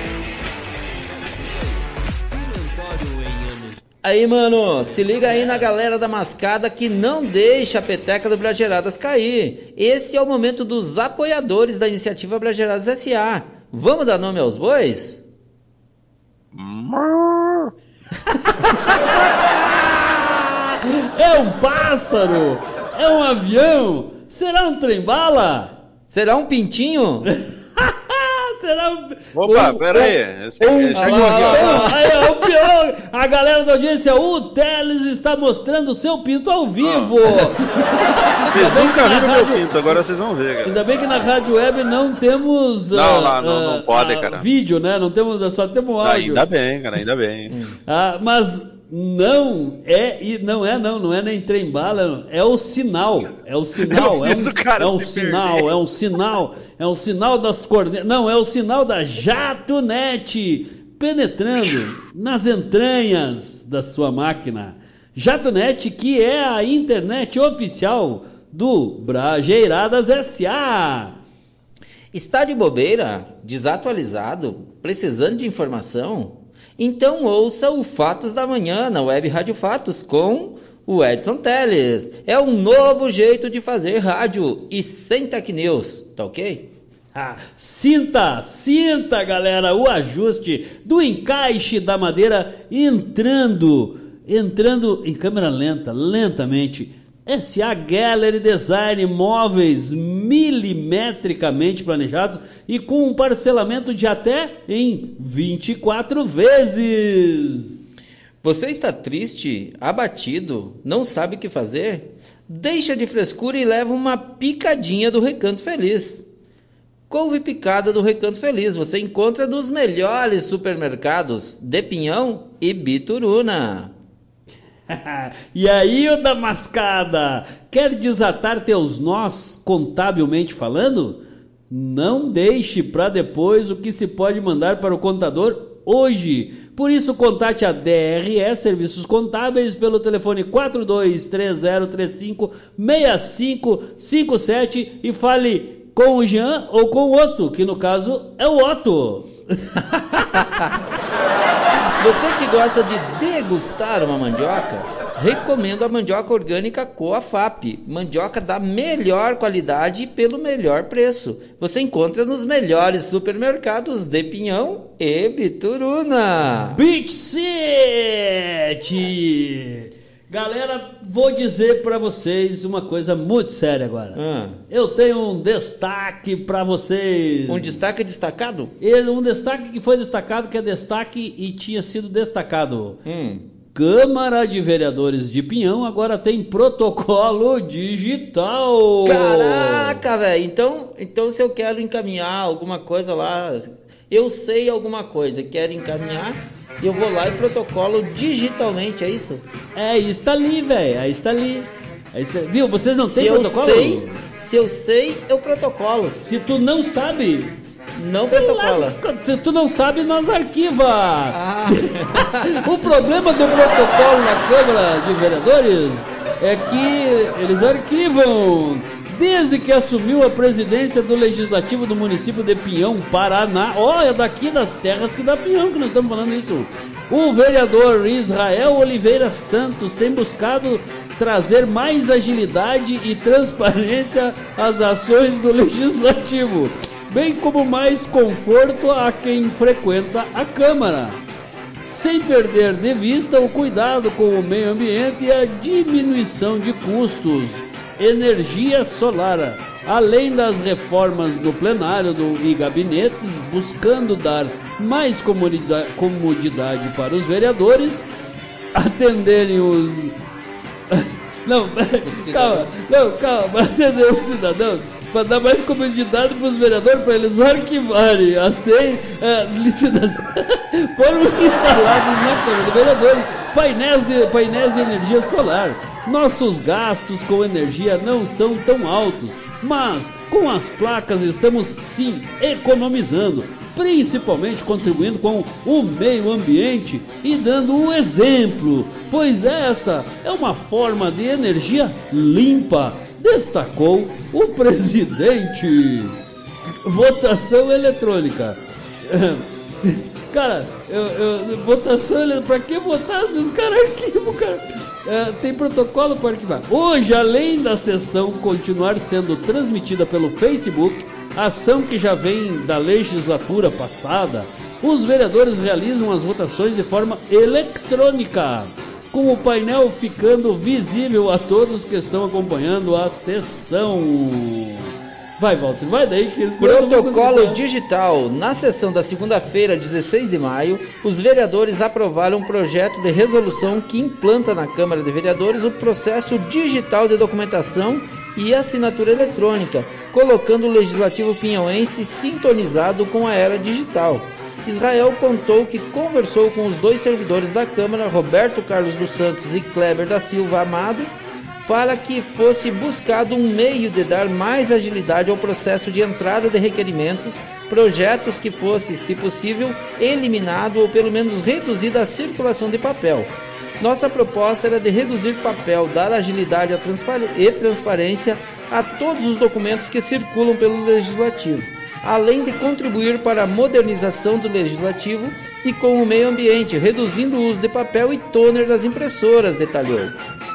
Aí, mano, se liga aí na galera da mascada que não deixa a peteca do Brageiradas cair. Esse é o momento dos apoiadores da iniciativa Brageiradas SA. Vamos dar nome aos bois? É um pássaro? É um avião? Será um trem-bala? Será um pintinho? Será um... Opa, um- pera um- aí. Esse, Ah, lá. Aí, o pior, a galera da audiência, o Teles está mostrando o seu pinto ao vivo. Vocês bem que nunca viram meu rádio- pinto, agora vocês vão ver, cara. Ainda bem que na rádio web não temos Não, ah, lá não- não ah, pode, ah, cara. vídeo, né? Não temos, só temos áudio. Ainda bem, cara, ainda bem. Ah, mas não é e não é não, não é nem trem bala, é o sinal, é o sinal, é um, é um sinal, perder. é um sinal, é um sinal das coordenadas, não, é o sinal da JatoNet penetrando nas entranhas da sua máquina. JatoNet que é a internet oficial do Brajeiradas SA. Está de bobeira? Desatualizado? Precisando de informação? Então ouça o Fatos da Manhã na Web Rádio Fatos com o Edson Teles. É um novo jeito de fazer rádio e sem tech news, tá ok? Ah, sinta, sinta, galera, o ajuste do encaixe da madeira entrando, entrando em câmera lenta, lentamente. SA Gallery Design móveis milimetricamente planejados e com um parcelamento de até em 24 vezes. Você está triste, abatido, não sabe o que fazer? Deixa de frescura e leva uma picadinha do Recanto Feliz. Couve picada do Recanto Feliz você encontra nos melhores supermercados de Pinhão e Bituruna. e aí, ô da mascada, quer desatar teus nós contabilmente falando? Não deixe para depois o que se pode mandar para o contador hoje. Por isso, contate a DRE Serviços Contábeis pelo telefone 4230356557 e fale com o Jean ou com o Otto, que no caso é o Otto. Você que gosta de degustar uma mandioca, recomendo a mandioca orgânica Coafap. Mandioca da melhor qualidade e pelo melhor preço. Você encontra nos melhores supermercados de Pinhão e Bituruna. Beach City! Galera, vou dizer pra vocês uma coisa muito séria agora. Ah, Eu tenho um destaque pra vocês. um destaque destacado? Ele- Um destaque que foi destacado, que é destaque e tinha sido destacado. Hum. Câmara de Vereadores de Pinhão agora tem protocolo digital. Caraca, velho. Então, então se eu quero encaminhar alguma coisa lá, eu sei alguma coisa, quero encaminhar, eu vou lá e protocolo digitalmente, é isso? É, está ali, velho. Aí está ali. Aí está- Viu? Vocês não se têm eu protocolo? sei, se eu sei, eu protocolo. Se tu não sabe, Não protocola. Se tu não sabe, nós arquiva. Ah. o problema do protocolo na Câmara de Vereadores é que eles arquivam. Desde que assumiu a presidência do Legislativo do município de Pinhão, Paraná. É daqui das terras que dá Pinhão que nós estamos falando isso. O vereador Israel Oliveira Santos tem buscado trazer mais agilidade e transparência às ações do Legislativo bem como mais conforto a quem frequenta a Câmara, sem perder de vista o cuidado com o meio ambiente e a diminuição de custos. Energia solar, além das reformas no plenário do, e gabinetes, buscando dar mais comodida- comodidade para os vereadores atenderem os. Não, calma, não, calma, atender os cidadãos para dar mais comodidade para os vereadores, para eles arquivarem a SEI, é, licitação, foram instalados na Câmara de Vereadores painéis de, painéis de energia solar. Nossos gastos com energia não são tão altos, mas com as placas estamos sim economizando. principalmente contribuindo com o meio ambiente e dando um exemplo, pois essa é uma forma de energia limpa, destacou o presidente. Votação eletrônica. Cara, eu, eu, votação eletrônica. Pra que votar se os caras arquivam, cara? É, tem protocolo para arquivar. Hoje, além da sessão continuar sendo transmitida pelo Facebook, ação que já vem da legislatura passada, os vereadores realizam as votações de forma eletrônica, com o painel ficando visível a todos que estão acompanhando a sessão. Vai, Walter, vai daí que Protocolo digital. Na sessão da segunda-feira, 16 de maio, os vereadores aprovaram um projeto de resolução que implanta na Câmara de Vereadores o processo digital de documentação e assinatura eletrônica, colocando o legislativo pinhauense sintonizado com a era digital. Israel contou que conversou com os dois servidores da Câmara, Roberto Carlos dos Santos e Kleber da Silva Amado, para que fosse buscado um meio de dar mais agilidade ao processo de entrada de requerimentos, projetos que fosse, se possível, eliminado ou pelo menos reduzida a circulação de papel. Nossa proposta era de reduzir papel, dar agilidade e transparência a todos os documentos que circulam pelo Legislativo, além de contribuir para a modernização do Legislativo e com o meio ambiente, reduzindo o uso de papel e toner das impressoras, detalhou